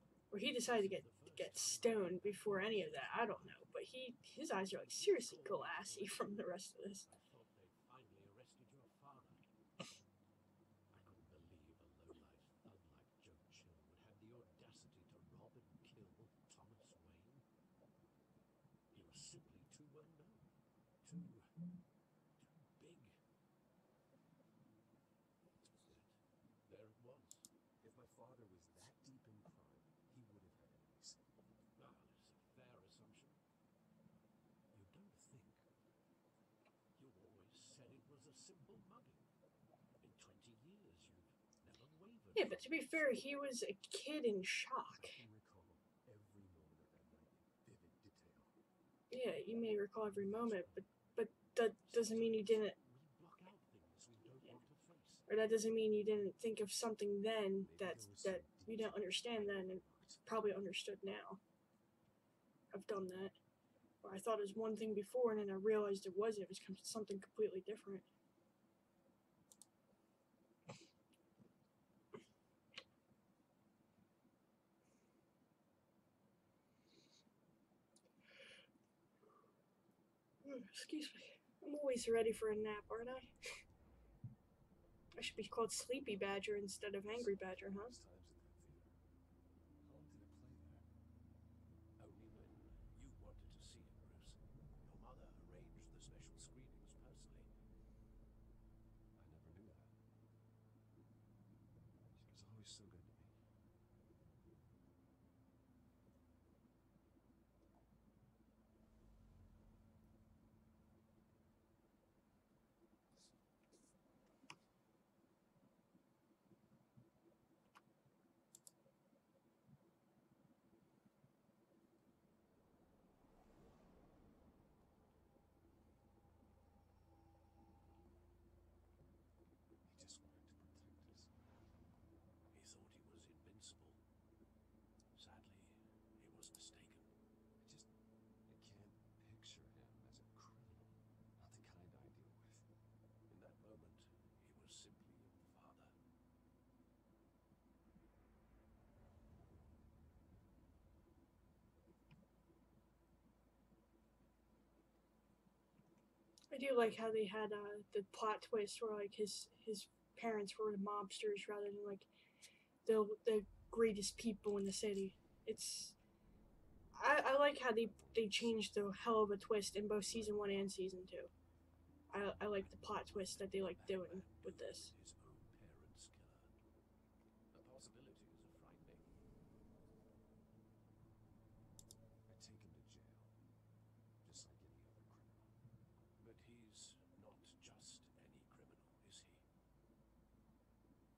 Or he decided to get get stoned before any of that. I don't know. But he his eyes are like seriously glassy from the rest of this. I thought they'd finally arrested your father. I couldn't believe a low-life thug like Joe Chill would have the audacity to rob and kill Thomas Wayne. He was simply too well known, too, too big. Yet, there it was. If my father was that deep in crime, he would have had enemies. Well, it's a fair assumption. You don't think. You always said it was a simple mugging. In 20 years, you've never wavered. Yeah, but to be fair, he was a kid in shock. I can recall every moment of that night in vivid detail. Yeah, you may recall every moment, but but that doesn't mean you didn't We block out things we don't Yeah. want to face. or that doesn't mean you didn't think of something then that that you didn't understand then and probably understood now. I've done that. Or I thought it was one thing before and then I realized it wasn't. It was something completely different. Excuse me. I'm always ready for a nap, aren't I? I should be called Sleepy Badger instead of Angry Badger, huh? Those times at that theater. How long did it play there? Only when you wanted to see it, Bruce. Your mother arranged the special screenings personally. I never knew that. She was always so good to me. He just wanted to protect us. He thought he was invincible. Sadly, he was mistaken. I just I can't picture him as a criminal. Not the kind I deal with. In that moment, he was simply your father. I do like how they had uh, the plot twist where like his his parents were the mobsters rather than like the the greatest people in the city. It's I, I like how they they changed the hell of a twist in both season one and season two. I I like the plot twist that they like doing with this.